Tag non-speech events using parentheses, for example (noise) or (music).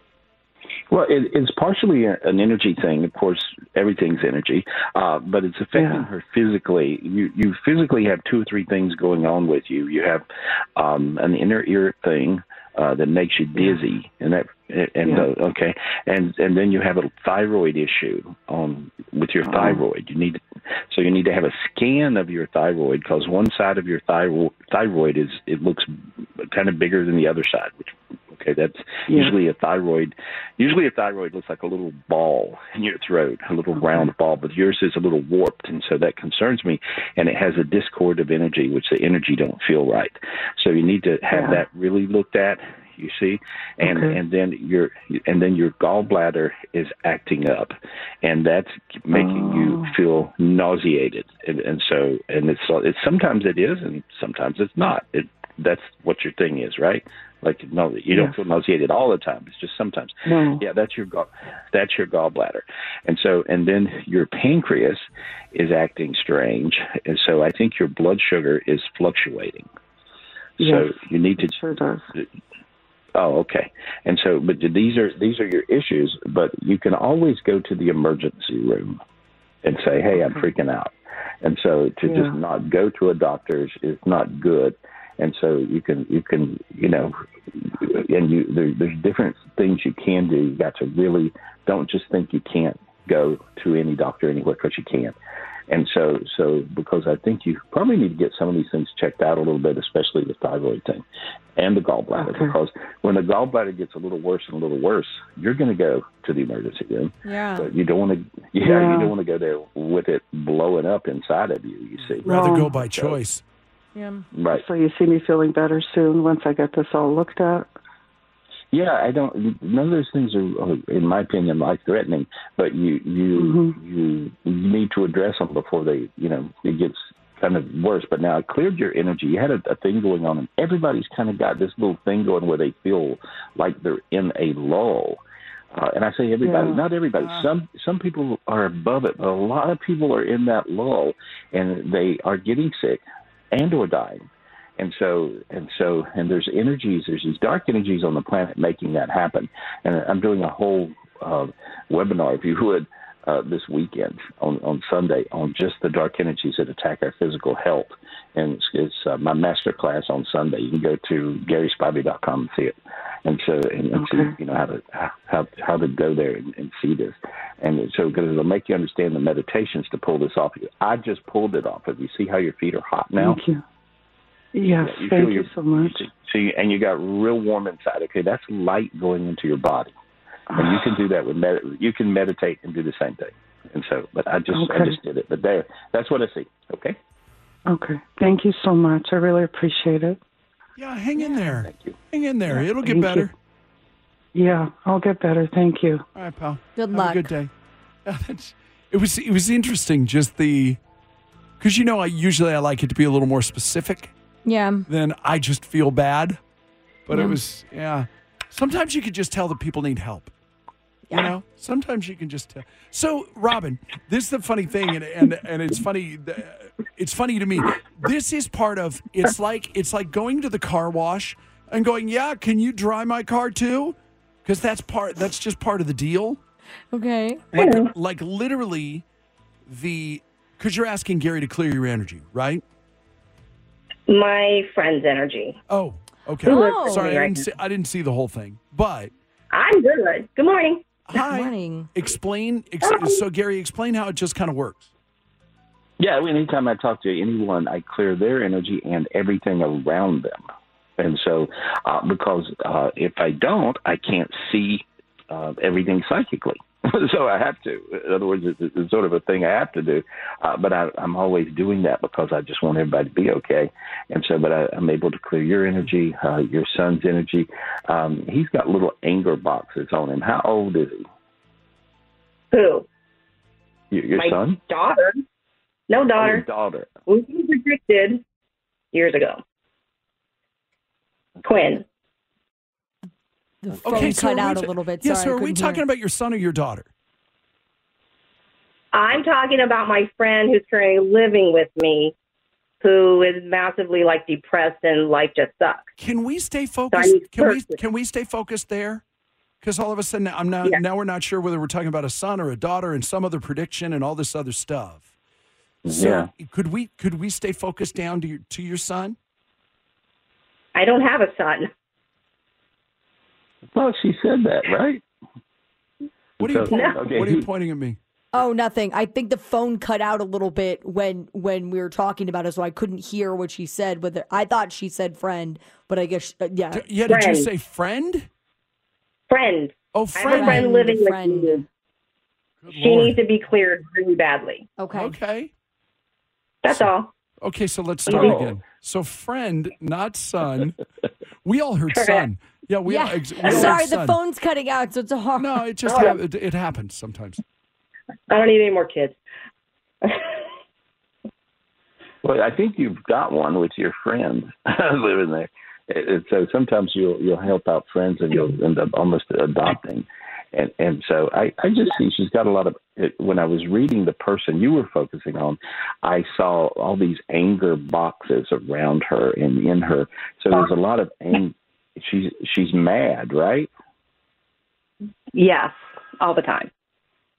Well, it, it's partially an energy thing. Of course, everything's energy, uh, but it's affecting yeah. her physically. You you physically have two or three things going on with you. You have um, an inner ear thing uh, that makes you dizzy, and that and yeah. uh, okay and and then you have a thyroid issue on with your oh. thyroid you need so you need to have a scan of your thyroid because one side of your thyroid thyroid is it looks kind of bigger than the other side which okay that's yeah. usually a thyroid usually a thyroid looks like a little ball in your throat a little okay. round ball but yours is a little warped and so that concerns me and it has a discord of energy which the energy don't feel right so you need to have yeah. that really looked at you see and okay. and then your and then your gallbladder is acting up and that's making oh. you feel nauseated and, and so and it's, it's sometimes it is and sometimes it's not it that's what your thing is right like no you don't yeah. feel nauseated all the time it's just sometimes no. yeah that's your gall that's your gallbladder and so and then your pancreas is acting strange and so i think your blood sugar is fluctuating (laughs) yes, so you need to sure does. Oh, okay. And so, but these are these are your issues. But you can always go to the emergency room and say, "Hey, I'm freaking out." And so, to yeah. just not go to a doctor is, is not good. And so, you can you can you know, and you there, there's different things you can do. You got to really don't just think you can't go to any doctor anywhere because you can't. And so, so because I think you probably need to get some of these things checked out a little bit, especially the thyroid thing and the gallbladder, okay. because when the gallbladder gets a little worse and a little worse, you're going to go to the emergency room. Yeah. But you don't want to. Yeah, yeah, You don't want to go there with it blowing up inside of you. You see. Rather go by so, choice. Yeah. Right. So you see me feeling better soon once I get this all looked at. Yeah, I don't. None of those things are, in my opinion, life-threatening. But you you mm-hmm. you need to address them before they you know it gets kind of worse. But now it cleared your energy. You had a, a thing going on, and everybody's kind of got this little thing going where they feel like they're in a lull. Uh, and I say everybody, yeah. not everybody. Yeah. Some some people are above it, but a lot of people are in that lull, and they are getting sick and or dying and so and so and there's energies there's these dark energies on the planet making that happen and i'm doing a whole uh, webinar if you would uh, this weekend on, on Sunday on just the dark energies that attack our physical health. And it's, it's uh, my master class on Sunday. You can go to garyspivey.com and see it. And so, and, and okay. see, you know, how to, how, how to go there and, and see this. And so, because it'll make you understand the meditations to pull this off of you. I just pulled it off of you. See how your feet are hot now? Thank you. Yes, you thank feel you your- so much. So you, and you got real warm inside. Okay, that's light going into your body, and you can do that with med- you can meditate and do the same thing. And so, but I just I Okay. just did it. But there, that's what I see. Okay. Okay, thank you so much. I really appreciate it. Yeah, hang in there. Thank you. Hang in there. It'll get Thank better. you. Yeah, I'll get better. Thank you. All right, pal. Good Have luck. A good day. It was it was interesting just the because you know I usually I like it to be a little more specific Yeah. than I just feel bad, but Yeah. it was yeah. Sometimes you could just tell that people need help. You know, sometimes you can just tell. So, Robin, this is the funny thing, and and, and it's funny. th- It's funny to me. This is part of. It's like it's like going to the car wash and going, yeah, can you dry my car too? Because that's part. That's just part of the deal. Okay. Like, like literally, the because you're asking Gary to clear your energy, right? My friend's energy. Oh, Okay. Who lives with Sorry, me I right didn't, see, I didn't see the whole thing, but I'm good. Good morning. Oh. Hi. Explain. Ex- so, Gary, explain how it just kind of works. Yeah, anytime I talk to anyone, I clear their energy and everything around them. And so, uh, because uh, if I don't, I can't see uh, everything psychically. (laughs) so I have to. In other words, it's, it's sort of a thing I have to do. Uh, but I, I'm always doing that because I just want everybody to be okay. And so, but I, I'm able to clear your energy, uh, your son's energy. Um, he's got little anger boxes on him. How old is he? Who? Your, your My son? daughter. No Your daughter. daughter. We predicted years ago. Quinn. The phone are cut we out a ta- little bit. Yeah, Sorry, so I are we couldn't talking hear. about your son or your daughter? I'm talking about my friend who's currently living with me, who is massively like depressed and life just sucks. Can we stay So focused? I need Can we person. can we stay focused there? Because all of a sudden I'm now now we're not sure whether we're talking about a son or a daughter and some other prediction and all this other stuff. So could we could we stay focused down to your to your son? I don't have a son. Well, she said that, right? What are you So- pointing, okay, what are you he- pointing at me? Oh, nothing. I think the phone cut out a little bit when when we were talking about it, so I couldn't hear what she said. Whether I thought she said friend, but I guess uh, yeah. D- yeah, did you say friend? Friend. Oh, I have a friend living with me. she Lord. needs to be cleared really badly. Okay. Okay. That's all. Okay, so let's start Oh. again. So friend, not son. we all heard Correct. son. Yeah, we all, yeah. ex- we all heard Sorry, the son. phone's cutting out, so it's hard. No, it just hap- it, it happens sometimes. I don't need any more kids. Well, I think you've got one with your friend (laughs) living there, and and so sometimes you'll you'll help out friends and you'll end up almost adopting, and and so I I just see she's got a lot of. When I was reading the person you were focusing on, I saw all these anger boxes around her and in her. So there's a lot of ang She's she's mad, right? Yes, all the time.